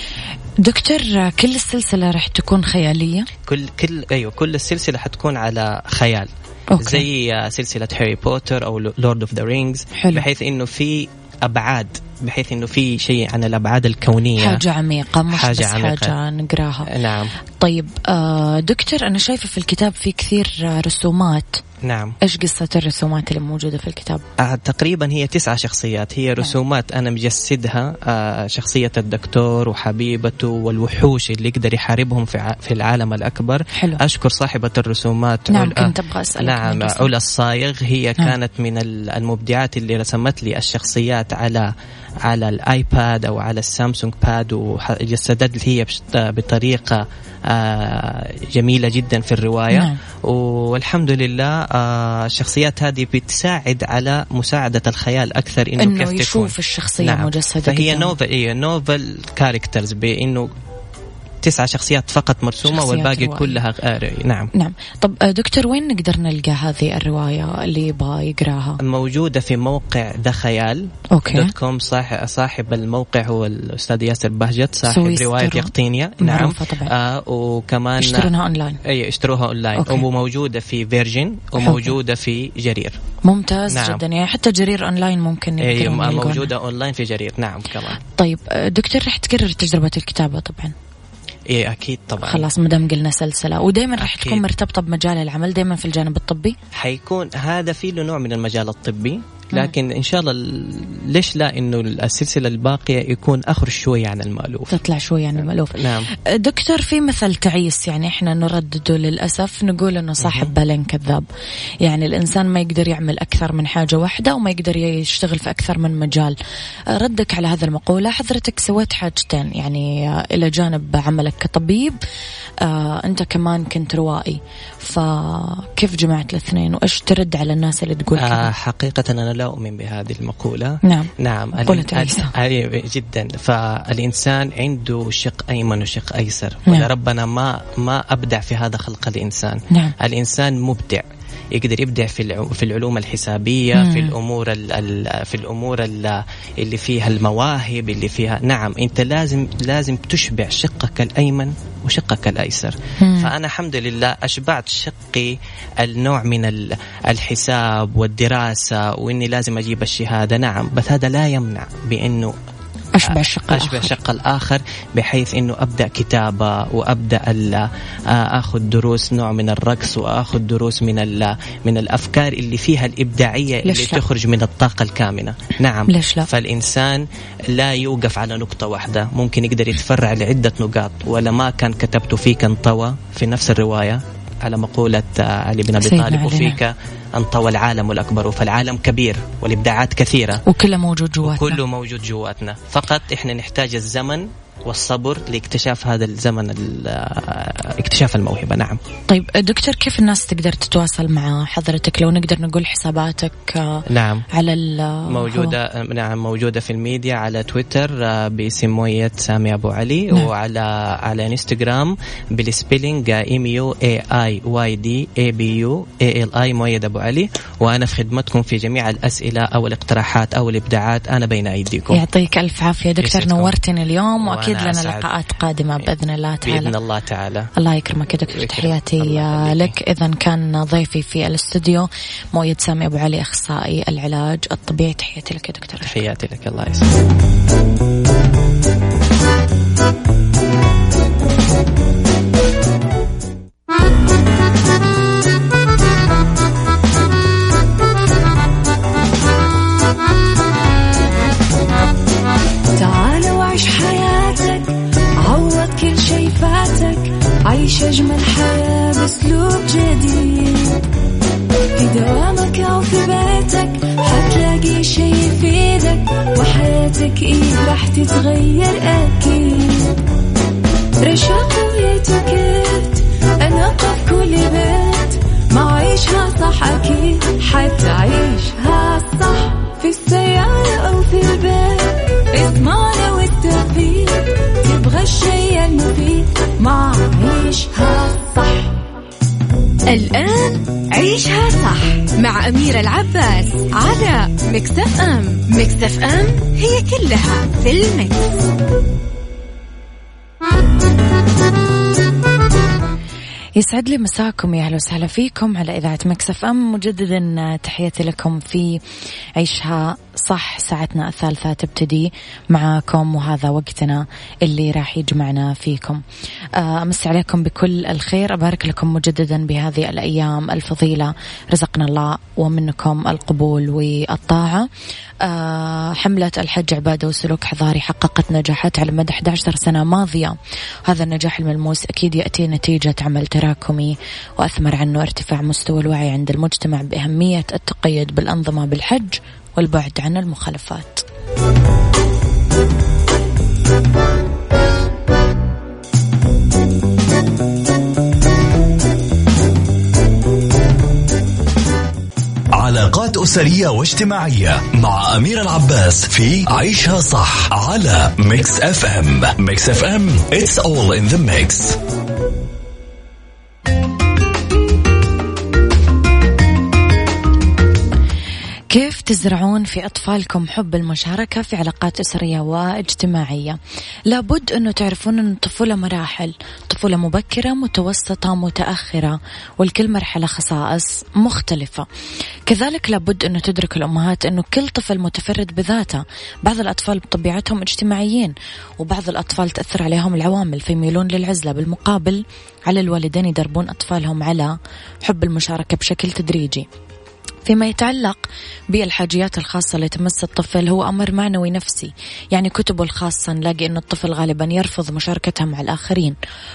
دكتور كل السلسلة راح تكون خيالية كل كل أيوه كل السلسلة حتكون على خيال أوكي. زي سلسلة هاري بوتر أو لورد اوف ذا رينجز. بحيث إنه في ابعاد بحيث إنه في شيء عن الأبعاد الكونية. حاجة عميقة مش حاجة بس عميقة. حاجة نقراها. نعم. طيب آه دكتور أنا شايفة في الكتاب في كثير آه، رسومات. نعم إيش قصة الرسومات اللي موجودة في الكتاب آه تقريبا هي تسعة شخصيات هي رسومات أنا مجسدها آه شخصية الدكتور وحبيبته والوحوش اللي يقدر يحاربهم في, ع- في العالم الأكبر حلو. أشكر صاحبة الرسومات نعم عل- كنت أبغى أسألك عن نعم. علا الصايغ هي نعم. كانت من ال- المبدعات اللي رسمت لي الشخصيات على على الآيباد أو على السامسونج باد وجسدت هي بطريقة آه، جميلة جدا في الرواية نعم. والحمد لله آه، الشخصيات هذه بتساعد على مساعدة الخيال أكثر إنه, إنه كيف تكون يشوف الشخصية نعم. مجسدة فهي. نوفل إيه نوفل كاركترز بإنه تسعة شخصيات فقط مرسومة شخصيات والباقي روائية. كلها آه، نعم نعم طب آه، دكتور وين نقدر نلقى هذه الرواية اللي يبغى يقراها موجودة في موقع ذا خيال أوكي. دوت كوم صاحب, صاحب الموقع هو الأستاذ ياسر بهجت صاحب. رواية يقطينيا نعم طبعاً. آه وكمان يشترونها أونلاين إي اشتروها أونلاين أوكي. وموجودة في فيرجن وموجودة في جرير ممتاز نعم. جدا يعني حتى جرير أونلاين ممكن يقدرون يلقونها. موجودة أونلاين في جرير نعم كمان طيب آه، دكتور رح تكرر تجربة الكتابة طبعا اي أكيد طبعا. خلاص ما دام قلنا سلسلة. ودائما أكيد. تكون مرتبطة بمجال العمل دائما في الجانب الطبي؟ حيكون هذا في له نوع من المجال الطبي. لكن إن شاء الله ال- ليش لا إنه السلسلة الباقية يكون أخر شوي عن المألوف؟ تطلع شوي عن المألوف. نعم. دكتور في مثل تعيس يعني إحنا نردده للأسف نقول إنه صاحب بالين كذاب. يعني الإنسان ما يقدر يعمل أكثر من حاجة واحدة وما يقدر يشتغل في أكثر من مجال. ردك على هذا المقولة حضرتك سويت حاجتين يعني آه، إلى جانب عملك كطبيب آه أنت كمان كنت روائي. فكيف جمعت الاثنين؟ وإيش ترد على الناس اللي تقول آه كذا حقيقة أنا لا أؤمن بهذه المقولة نعم نعم مقولة عيسى. جدا فالإنسان عنده شق أيمن وشق أيسر نعم. وربنا ما ما أبدع في هذا خلق الإنسان نعم. الإنسان مبدع يقدر يبدع في في العلوم الحسابية مم. في الأمور ال ال في الأمور ال اللي فيها المواهب اللي فيها نعم أنت لازم لازم تشبع شقك الأيمن وشقك الأيسر مم. فأنا الحمد لله أشبعت شقي النوع من ال- الحساب والدراسة وإني لازم أجيب الشهادة نعم بس هذا لا يمنع بأنه أشبع الشق أشبه الآخر. الشق الآخر بحيث أنه أبدأ كتابة وأبدأ آه، أخذ دروس نوع من الرقص وأخذ دروس من من الأفكار اللي فيها الإبداعية اللي لا؟ تخرج من الطاقة الكامنة نعم ليش لا؟ فالإنسان لا يوقف على نقطة واحدة ممكن يقدر يتفرع لعدة نقاط ولا ما كان كتبت فيك انطوى في نفس الرواية على مقولة آه، علي بن أبي طالب وفيك انطوى العالم الأكبر فالعالم كبير والإبداعات كثيرة وكله موجود جواتنا. كله موجود جواتنا. فقط إحنا نحتاج الزمن والصبر لاكتشاف هذا الزمن ال- آه، اكتشاف الموهبة. نعم. طيب دكتور كيف الناس تقدر تتواصل مع حضرتك؟ لو نقدر نقول حساباتك آه، نعم. على ال موجودة نعم موجودة في الميديا على تويتر آه، باسم موية سامي أبو علي نعم. وعلى على إنستغرام بالسبيلينج إم يو إي آي واي دي إي بي يو إي إل آي مويد أبو علي. وأنا في خدمتكم في جميع الأسئلة أو الاقتراحات أو الإبداعات. أنا بين أيديكم. يعطيك ألف عافية. دكتور. نورتني اليوم. وأكيد وأنا لنا أسعد. لقاءات قادمة بإذن الله تعالى. بإذن الله تعالى. الله يكرمك يا دكتور. تحياتي. لك. إذا كان ضيفي في الاستوديو مويد سامي أبو علي أخصائي العلاج الطبيعي. تحياتي لك يا دكتور. تحياتي لك. الله يسلمك. راح تتغير أكيد. رشاق ويتوكيت أنا قف كل بيت. ما عيشها صح أكيد. حتعيشها صح في السيارة أو في البيت. اسمعنا والتوفيق. تبغى الشي المفيد. ما عيشها صح. الآن عيشها صح. مع أميرة العباس على مكتف أم مكتف أم هي كلها في المكس. يسعد لي مساكم يا أهلا وسهلا فيكم على إذاعة مكسف أم. مجددا تحياتي لكم في عيشها صح ساعتنا الثالثة تبتدي معاكم وهذا وقتنا اللي راح يجمعنا فيكم. آه، أمس عليكم بكل الخير. أبارك لكم مجددا بهذه الأيام الفضيلة. رزقنا الله ومنكم القبول والطاعة. آه، حملة الحج عبادة وسلوك حضاري حققت نجاحات على مدى 11 سنة ماضية. هذا النجاح الملموس أكيد يأتي نتيجة عمل تراكمي وأثمر عنه ارتفاع مستوى الوعي عند المجتمع بأهمية التقيد بالأنظمة بالحج والبعد عن المخالفات. علاقات أسرية واجتماعية مع أمير العباس في عيشها صح على ميكس اف ام ميكس اف ام it's all in the mix. كيف تزرعون في أطفالكم حب المشاركة في علاقات أسرية واجتماعية؟ لابد أنه تعرفون أن الطفولة مراحل طفولة مبكرة متوسطة متأخرة والكل مرحلة خصائص مختلفة. كذلك لابد أنه تدرك الأمهات أنه كل طفل متفرد بذاته. بعض الأطفال بطبيعتهم اجتماعيين وبعض الأطفال تأثر عليهم العوامل فيميلون للعزلة بالمقابل على الوالدين يدربون أطفالهم على حب المشاركة بشكل تدريجي. فيما يتعلق بالحاجيات الخاصة اللي تمس الطفل هو أمر معنوي نفسي. يعني كتبه الخاصة نلاقي أن الطفل غالبا يرفض مشاركتها مع الآخرين